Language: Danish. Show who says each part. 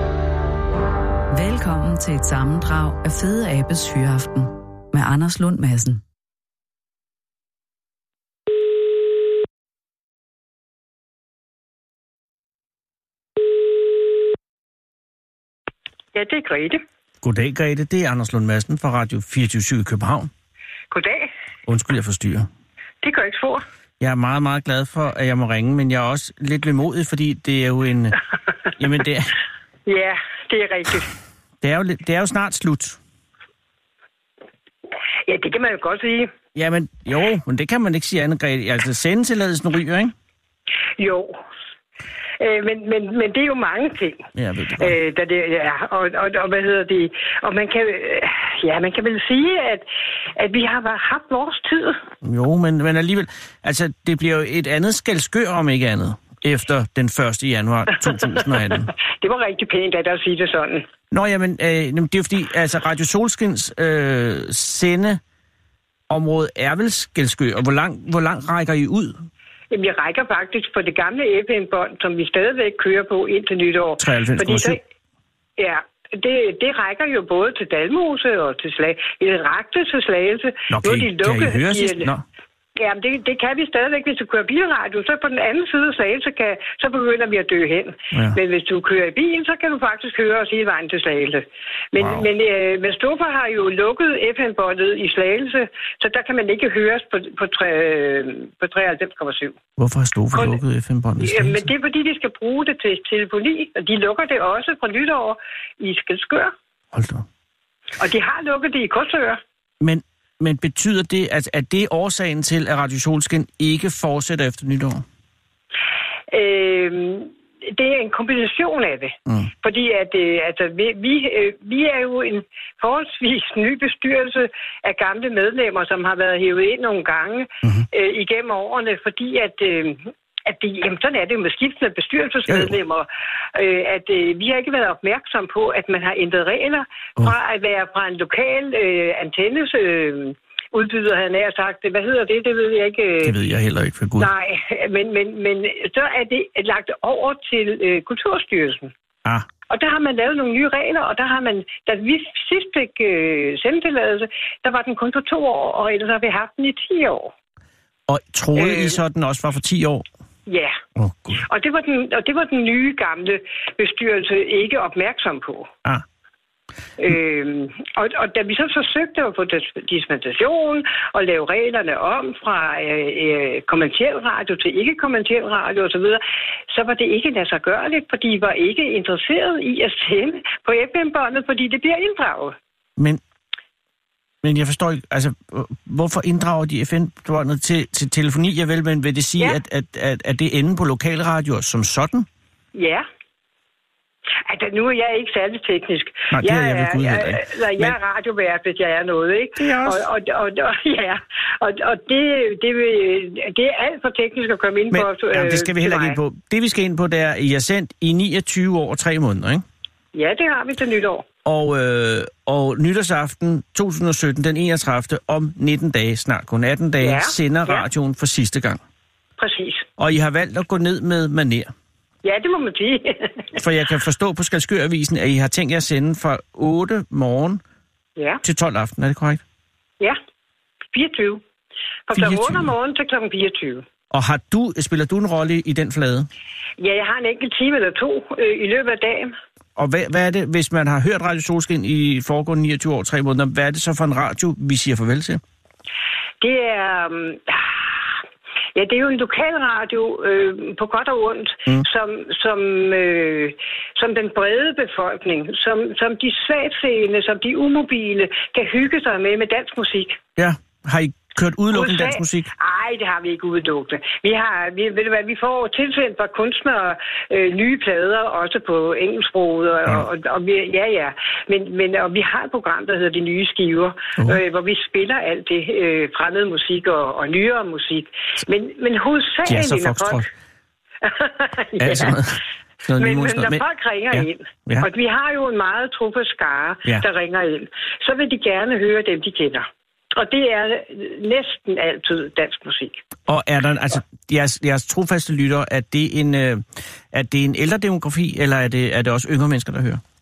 Speaker 1: Velkommen til et sammendrag af Fede Abes Hyreaften med Anders Lund Madsen.
Speaker 2: Ja, det er Grete.
Speaker 3: Goddag, Grete. Det er Anders Lund Madsen fra Radio 24 i København.
Speaker 2: Goddag.
Speaker 3: Undskyld, jeg forstyrrer.
Speaker 2: Det gør ikke spor.
Speaker 3: Jeg er meget, meget glad for, at jeg må ringe, men jeg er også lidt vemodig, fordi det er jo en... Jamen, det er,
Speaker 2: Ja, det er rigtigt.
Speaker 3: det er, jo, lidt- det er jo snart slut.
Speaker 2: Ja, det kan man jo godt sige.
Speaker 3: Jamen, jo, men det kan man ikke sige andet, Grete. Altså, sendetilladelsen ryger, ikke?
Speaker 2: Jo. Øh, men, men, men det er jo mange ting.
Speaker 3: Ja, jeg ved det godt.
Speaker 2: Øh, der det, ja, og, og, og, hvad hedder det? Og man kan, øh, ja, man kan vel sige, at, at vi har bare haft vores tid.
Speaker 3: Jo, men, men alligevel... Altså, det bliver jo et andet skældskør, om ikke andet, efter den 1. januar 2018.
Speaker 2: Det var rigtig pænt af dig at sige det sådan.
Speaker 3: Nå, jamen, øh, jamen, det er jo fordi, altså Radio Solskins øh, sendeområde er vel Skelskø, og hvor lang, hvor lang rækker I ud?
Speaker 2: Jamen, jeg rækker faktisk på det gamle FM-bånd, som vi stadigvæk kører på indtil nytår.
Speaker 3: 93,7.
Speaker 2: Fordi så, ja, det, det rækker jo både til Dalmose og til Slag. Det rakte til Slagelse.
Speaker 3: Nå, kan, I, kan I høre sidst?
Speaker 2: i-
Speaker 3: Nå,
Speaker 2: Jamen, det, det kan vi stadigvæk. Hvis du kører bilradio, så på den anden side af Slagelse, kan, så begynder vi at dø hen.
Speaker 3: Ja.
Speaker 2: Ja. Men hvis du kører i bilen, så kan du faktisk høre os hele vejen til Slagelse. Men,
Speaker 3: Wow.
Speaker 2: wow. men, øh, men Stoffer har jo lukket FM-båndet i Slagelse, så der kan man ikke høres på, på, tre- øh, på 93,7.
Speaker 3: hvorfor har Stofe
Speaker 2: Kun-
Speaker 3: lukket FM-båndet?
Speaker 2: Ja, men det er fordi, de skal bruge det til telefoni, og de lukker det også fra nytår i Skelskør.
Speaker 3: Hold da. op.
Speaker 2: Og de har lukket det i Korsør.
Speaker 3: Men, men betyder det, at, at det er årsagen til, at Radio Solskin ikke fortsætter efter nytår?
Speaker 2: Øh, det er en kombination af det.
Speaker 3: Mm.
Speaker 2: Fordi at, øh, altså, vi, vi, øh, vi er jo en forholdsvis ny bestyrelse af gamle medlemmer, som har været hævet ind nogle gange
Speaker 3: Mhm.
Speaker 2: mm-hmm. øh, igennem årene, fordi at... Øh, at det, jamen, sådan er det jo med skiftende bestyrelsesmedlemmer, øh, at øh, vi har ikke været opmærksom på, at man har ændret regler
Speaker 3: Mm.
Speaker 2: fra at være fra en lokal øh, antennes øh, udbyder, havde jeg nær sagt. Hvad hedder det? Det ved jeg ikke. øh,
Speaker 3: Det ved jeg heller ikke, for Gud.
Speaker 2: Nej, men, men, men så er det lagt over til øh, Kulturstyrelsen.
Speaker 3: Ah,
Speaker 2: Og der har man lavet nogle nye regler, og der har man, da vi sidst fik øh, selvtilladelse, der var den kun på to år, og ellers har vi haft den i 10 år.
Speaker 3: og troede øh... I
Speaker 2: Øh.
Speaker 3: så, at den også var for 10 år?
Speaker 2: Ja,
Speaker 3: Åh, oh, Gud.
Speaker 2: og det, var den, og det var den nye gamle bestyrelse ikke opmærksom på.
Speaker 3: Ah,
Speaker 2: Øhm, og, og da vi så forsøgte at få dis- dispensation og lave reglerne om fra øh, øh, kommersiel radio til ikke kommersiel radio osv., så var det ikke ladsiggørligt, fordi de var ikke interesseret i at sende på FM-båndet, fordi det bliver inddraget.
Speaker 3: Men, men jeg forstår ikke, altså, øh, hvorfor inddrager de FN-båndet til, til telefoni? Jeg vel, men vil det sige, ja.
Speaker 2: Ja.
Speaker 3: at, at, at, at det ender på lokalradioer som sådan?
Speaker 2: Ja. Altså, nu er jeg ikke særlig teknisk.
Speaker 3: Nej, det er jeg ved Gud
Speaker 2: jeg,
Speaker 3: heller ikke.
Speaker 2: nej, jeg er
Speaker 3: Men-
Speaker 2: radiovært, hvis jeg er noget, ikke?
Speaker 3: Det er jeg også.
Speaker 2: Og, og, og, og, ja. og, og det, det, vil- det er alt for teknisk at komme ind
Speaker 3: Men,
Speaker 2: på. øh,
Speaker 3: jamen, det skal vi heller
Speaker 2: til
Speaker 3: ikke
Speaker 2: mig.
Speaker 3: ind på. Det, vi skal ind på, det er, at I er sendt i 29 år og 3 måneder, ikke?
Speaker 2: Ja, det har vi til nytår.
Speaker 3: Og, øh, og nytårsaften 2017, den 31. om 19 dage, snart kun 18 dage, ja.
Speaker 2: Ja,
Speaker 3: sender
Speaker 2: ja.
Speaker 3: radioen for sidste gang.
Speaker 2: Præcis.
Speaker 3: Og I har valgt at gå ned med maner.
Speaker 2: Ja, det må man sige.
Speaker 3: For jeg kan forstå på Skalskøravisen, at I har tænkt jer at sende fra 8 morgen
Speaker 2: ja,
Speaker 3: til 12 aften. Er det korrekt?
Speaker 2: ja. 24. Fra kl. 8
Speaker 3: 24.
Speaker 2: om morgenen til kl. 24.
Speaker 3: Og har du, spiller du en rolle i den flade?
Speaker 2: Ja, jeg har en enkelt time eller to øh, i løbet af dagen.
Speaker 3: Og hvad, hvad er det, hvis man har hørt Radio Solskin i foregående 29 år, 3 måneder, hvad er det så for en radio, vi siger farvel til?
Speaker 2: Det er... øhm, ah, Ja, det er jo en lokalradio øh, på godt og ondt, mm. som, som, øh, som den brede befolkning, som, som de svagtseende, som de umobile, kan hygge sig med med dansk musik.
Speaker 3: Ja, har I kørt udelukkende dansk musik?
Speaker 2: Nej, det har vi ikke udelukkende. Vi, har, vi, ved du hvad, vi får tilsendt fra kunstnere øh, nye plader, også på engelsksproget, og, ja. og, og vi, ja, ja. Men, men og vi har et program, der hedder De Nye Skiver,
Speaker 3: Uh.
Speaker 2: uh. øh, hvor vi spiller alt det øh, fremmede musik og, og nyere musik. Men, men
Speaker 3: De er
Speaker 2: hovedsageligt,
Speaker 3: så
Speaker 2: når folk...
Speaker 3: foxtrot. Altså,
Speaker 2: ja.
Speaker 3: Ja, sådan noget. Sådan
Speaker 2: Men,
Speaker 3: noget
Speaker 2: men
Speaker 3: nymodens
Speaker 2: når
Speaker 3: noget.
Speaker 2: folk ringer
Speaker 3: ja,
Speaker 2: ja. ind,
Speaker 3: ja.
Speaker 2: og vi har jo en meget truppe skare,
Speaker 3: Ja.
Speaker 2: ja. der ringer ind, så vil de gerne høre dem, de kender. Og det er næsten altid dansk musik.
Speaker 3: Og er der, altså, jeres, jeres trofaste lytter, er det en, øh, er det en ældre demografi, eller er det, er det også yngre mennesker, der hører?